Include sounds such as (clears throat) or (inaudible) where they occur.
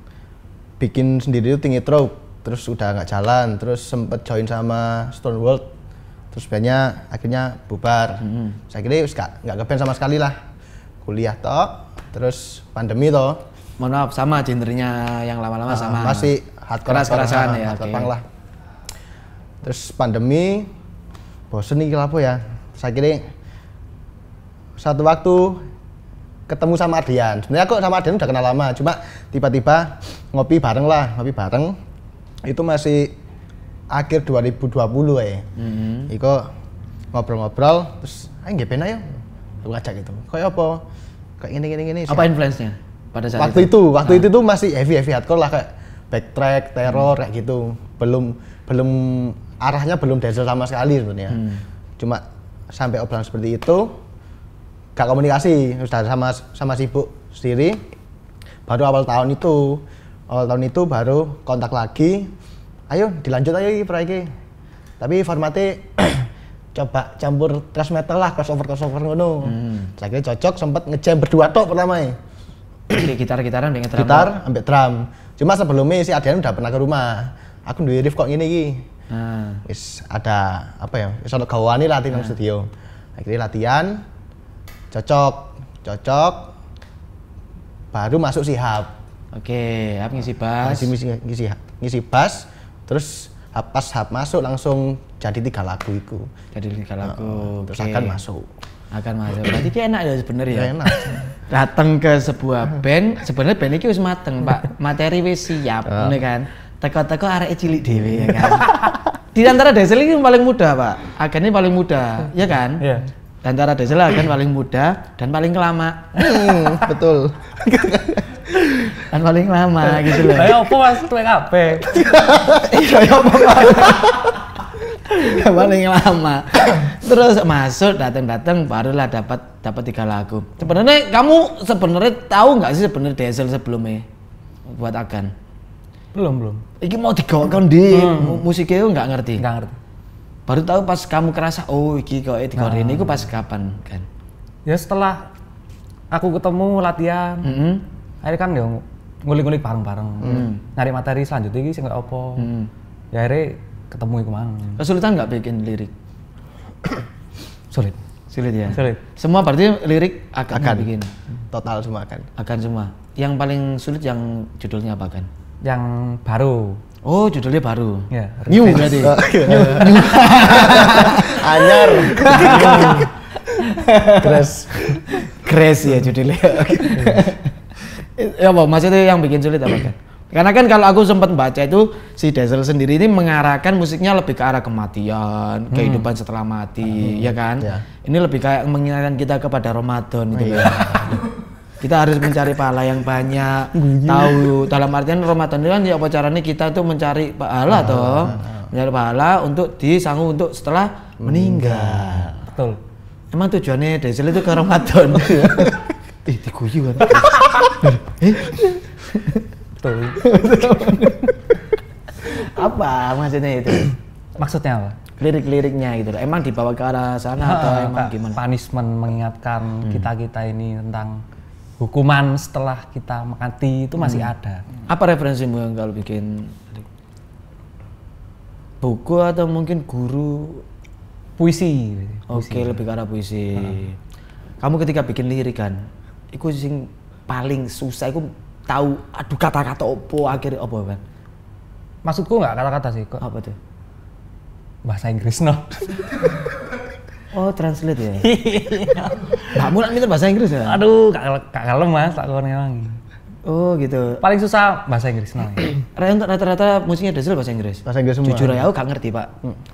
bikin sendiri itu Tinggi Throat, terus udah nggak jalan, terus sempet join sama Stone World, terus bandnya akhirnya bubar. Saya kira nggak nggak ngeband sama sekali lah. Kuliah toh, terus pandemi toh, Mohon maaf, sama gendernya yang lama-lama Ah, sama. masih hardcore Keras-kerasan hardcore, ya, hardcore punk lah. Terus pandemi bosen nih apa ya? Saya kira satu waktu ketemu sama Ardian. Sebenarnya aku sama Ardian udah kenal lama, cuma tiba-tiba ngopi bareng lah, ngopi bareng. Itu masih akhir 2020 ya. Mhm. Iko ngobrol-ngobrol, terus ayo nggak pena ya? Aku ngajak gitu. Kayak apa? Kayak gini gini gini. Apa influence-nya pada saat waktu itu? itu, waktu itu tuh masih heavy heavy hardcore lah kayak backtrack, teror kayak gitu. Belum belum arahnya belum diesel sama sekali sebenarnya. Cuma sampai obrolan seperti itu gak komunikasi, sudah sama sama sibuk sendiri. Baru awal tahun itu, awal tahun itu baru kontak lagi. Ayo dilanjut ayo iki. Tapi formatnya (clears throat) coba campur thrash metal lah, crossover crossover ngono. Saya kira cocok sempet ngejam berdua tok pertama ya Oke, gitar-gitaran dengan drum. gitar ambek drum. Cuma sebelumnya si Adian udah pernah ke rumah. Aku duwe riff kok ngene iki. Nah, Wis ada apa ya? Wis ono gawane latihan nang studio. Akhirnya latihan cocok, cocok. Baru masuk sihab. Oke, apa ngisi bass? Ngisi, ngisi, ngisi, ngisi bass, terus hap- pas hap masuk langsung jadi tiga lagu itu. Jadi tiga lagu. Terus oke. akan masuk. Akan masuk. Berarti ki enak ya sebenarnya ya. Enak. (laughs) Datang ke sebuah band, sebenarnya band iki wis mateng, Pak. Materi wis siap, ngene kan. Teko-teko arek cilik dhewe ya kan. Di antara Diesel ini paling muda, Pak. Agen ini paling muda, ya kan? Iya. Di antara Diesel agen paling muda dan paling lama. Hmm, betul. (laughs) Dan paling lama gitu loh. Ayo apa Mas tuwe kabeh. (laughs) Iya, ya apa? Yang paling lama. Terus masuk datang-datang barulah dapat dapat tiga lagu. Sebenarnya kamu sebenarnya tahu nggak sih sebenarnya Diesel sebelumnya buat Agan? Belum, belum. Iki mau digawakan di mu- musiknya itu nggak ngerti. Enggak ngerti. Baru tahu pas kamu kerasa oh iki kok digawain ini itu pas kapan kan? Ya setelah aku ketemu latihan, Mm-mm. akhirnya kan ya ngulik-ngulik bareng-bareng. Nyari materi selanjutnya iki sing kayak apa. Mm. Ya akhirnya ketemu iku mang. Kesulitan nggak bikin lirik? (coughs) Sulit. Sulit ya. Sulit. Semua berarti lirik akan, Akan. bikin. Total semua kan. Akan semua. Yang paling sulit yang judulnya apa kan? Yang baru. Oh, judulnya baru. Ya. New berarti. (laughs) Anyar. Terus Grace ya judulnya. Ya apa maksudnya yang bikin sulit apa kan? Karena kan kalau aku sempat baca itu si Diesel sendiri ini mengarahkan musiknya lebih ke arah kematian, kehidupan setelah mati, ya kan? Ya. Ini lebih kayak mengingatkan kita kepada Ramadan gitu loh. kita harus mencari pahala yang banyak. Tahu dalam artian Ramadan itu kan ya apa caranya kita tuh mencari pahala toh. Mencari pahala untuk disanggup untuk setelah meninggal. Betul. Emang tujuannya Diesel itu ke Ramadan. (laughs) Ih, diguyu kan. Betul. (laughs) Apa maksudnya itu? Maksudnya apa? Lirik-liriknya gitu loh. Emang dibawa ke arah sana atau emang gimana? Punishment mengingatkan kita-kita ini tentang hukuman setelah kita mati itu masih ada. Apa referensimu yang kalau bikin buku atau mungkin guru? Puisi. Oke, lebih ke arah puisi. Kamu ketika bikin lirik kan, iku sing paling susah iku tahu aduh kata-kata opo akhirnya opo kan? Maksudku nggak kata-kata sih, kok Apa tuh? bahasa Inggris no. (laughs) Oh, translate ya. Kamu nak minta bahasa Inggris ya? Aduh, kak kalem mas, tak kawan ngelangi. Oh, gitu. Paling susah bahasa Inggris no. (clears throat) Rata- Rata-rata musiknya Diesel bahasa Inggris. bahasa Inggris semua. Jujur aja aku gak ngerti, Pak.